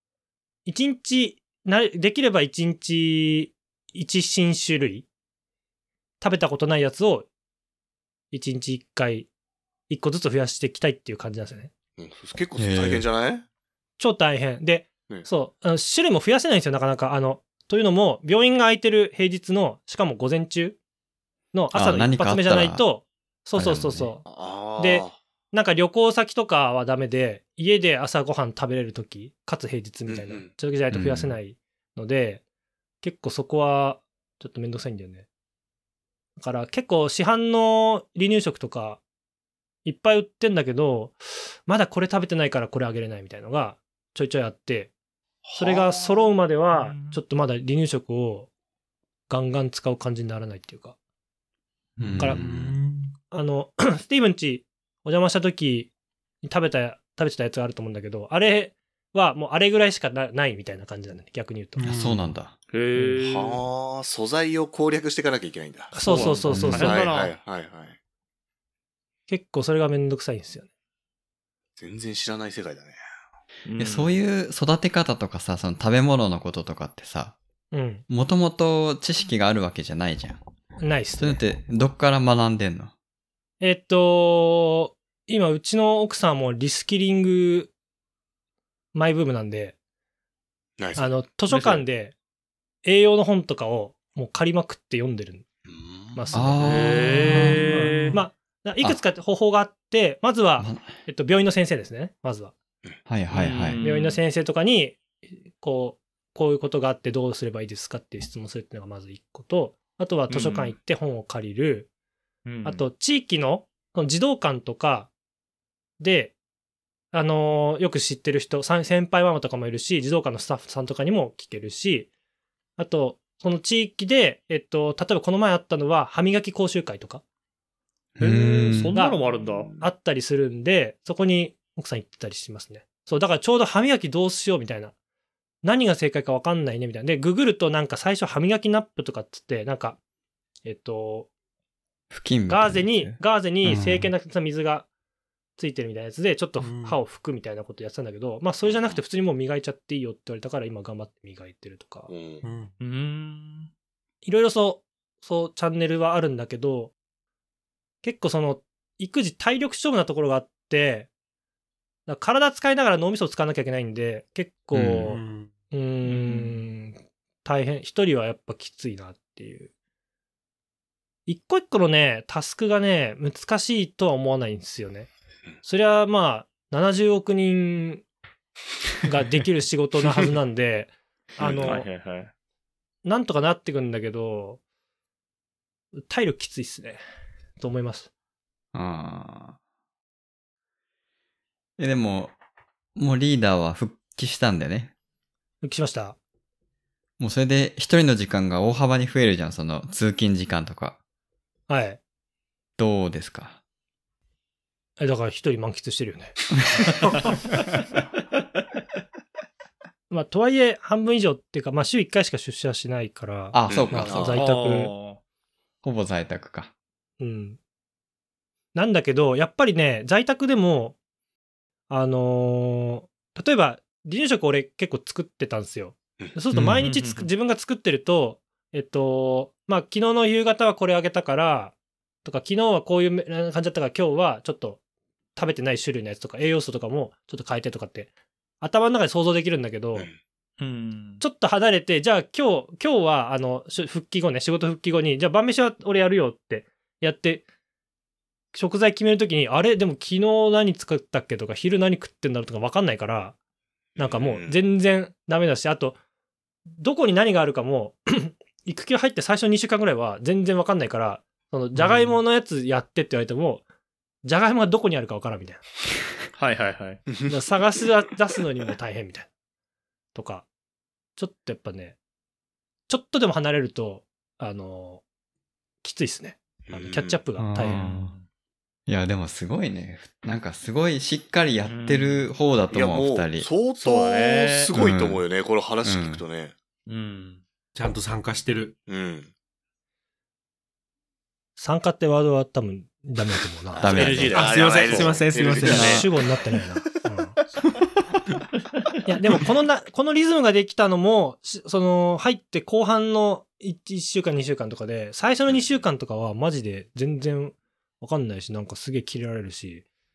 一日、なできれば一日、一新種類、食べたことないやつを、一日一回、一個ずつ増やしていきたいっていう感じなんですよね。うん結構大変じゃない、超大変。で、ねそう、あの種類も増やせないんですよ、なかなか。あの、というのも、病院が空いてる平日の、しかも午前中の朝あの何一かあ発ったら目じゃないと、そうそうそうあれだそう。ああ。でなんか旅行先とかはダメで、家で朝ごはん食べれるとき、かつ平日みたいな、うそんううんいう時じゃないと増やせないので、結構そこはちょっとめんどくさいんだよね。だから結構市販の離乳食とか、いっぱい売ってんだけど、まだこれ食べてないからこれあげれないみたいのがちょいちょいあって、それが揃うまではうん、ちょっとまだ離乳食をガンガン使う感じにならないっていうか。うんからうんあの、 スティーブンチお邪魔した時に食べた、食べてたやつがあると思うんだけど、あれはもうあれぐらいしかなないみたいな感じなんだね、逆に言うと。うんあそうなんだ。へーはあ、素材を攻略していかなきゃいけないんだ。そうそうそうそうそそうう、なんだはいだからはいはいはい。結構それがめんどくさいんですよね。全然知らない世界だね。えそうういう育て方とかさ、その食べ物のこととかってさ、うん。もともと知識があるわけじゃないじゃん。ないっすそういうねのっ。てどっから学んでんのえっと、今、うちの奥さんもリスキリングマイブームなんで、ないあの、図書館で栄養の本とかをもう借りまくって読んでるんますね。あーへーまあ、いくつか方法があって、まずは、まえっと、病院の先生ですね、まずは。はいはいはうんい。病院の先生とかに、こう、こういうことがあってどうすればいいですかっていう質問するっていうのがまず1個と、あとは図書館行って本を借りる、んあと地域のその児童館とかで、あのーよく知ってる人、さん先輩ママとかもいるし、児童館のスタッフさんとかにも聞けるし、あと、その地域で、えっと、例えばこの前あったのは歯磨き講習会とかへうーんそんなのもあるんだ。あったりするんで、そこに奥さん行ってたりしますね。そう、だからちょうど歯磨きどうしようみたいな。何が正解かわかんないねみたいな。で、ググるとなんか最初歯磨きナップとかっつって、なんか、えっと、付近ガーゼに、ガーゼうにん清潔な水がついてるみたいなやつで、ちょっと歯を拭くみたいなことやってたんだけど、まあそれじゃなくて普通にもう磨いちゃっていいよって言われたから、今頑張って磨いてるとかう。んうんうん。いろいろそう、そう、チャンネルはあるんだけど、結構その、育児体力勝負なところがあって、だから体使いながら脳みそを使わなきゃいけないんで、結構、、ううんんーん、大変。一人はやっぱきついなっていう。一個一個のね、タスクがね、難しいとは思わないんですよね。そりゃまあ、70億人ができる仕事なはずなんで、あの、はいはいはい。なんとかなってくんだけど、体力きついっすね。と思います。ああ。え、でも、もうリーダーは復帰したんでね。復帰しました。もうそれで一人の時間が大幅に増えるじゃん、その通勤時間とか。はい。どうですかえだから一人満喫してるよね。まあ、とはいえ、半分以上っていうか、まあ、週1回しか出社しないから、あ、うんそうまあか、そそうう在か。宅ほぼ在宅か。うん。なんだけど、やっぱりね、在宅でも、あのー例えば、離乳食俺結構作ってたんですよ。そうすると毎日つくうん自分が作ってると、えっと、まあ、昨日の夕方はこれあげたから、とか、昨日はこういうめ感じだったから、今日はちょっと食べてない種類のやつとか、栄養素とかもちょっと変えてとかって、頭の中で想像できるんだけど、うんうん。ちょっと離れて、じゃあ今日、今日は、あの、し復帰後ね、仕事復帰後に、じゃあ晩飯は俺やるよってやって、食材決めるときに、あれでも昨日何作ったっけとか、昼何食ってんだろうとか分かんないから、なんかもう全然ダメだし、あと、どこに何があるかも、 育休入って最初2週間ぐらいは全然分かんないから、その、じゃがいものやつやってって言われても、じゃがいもがどこにあるか分からんみたいな。はいはいはい。だから探すあ出すのにも大変みたいな。とか、ちょっとやっぱね、ちょっとでも離れると、あの、きついっすね。あのキャッチアップ。プが大う変。んいや、でもすごいね。なんかすごいしっかりやってる方だいとや、思う、もう、二人。相そうだ当ねすごいと思うよね。この話聞くとね。うん。ちゃんと参加してる。うん。参加ってワードは多分ダメだと思うな。ダメだと思う NG だあすいませやんばすいませんすいませだんね主語になってないな。うんいや、でもこのな、このリズムができたのも、しその、入って後半の 1, 週間、2週間とかで、最初の2週間とかはマジで全然わかんないし、なんかすげえ切れられるし、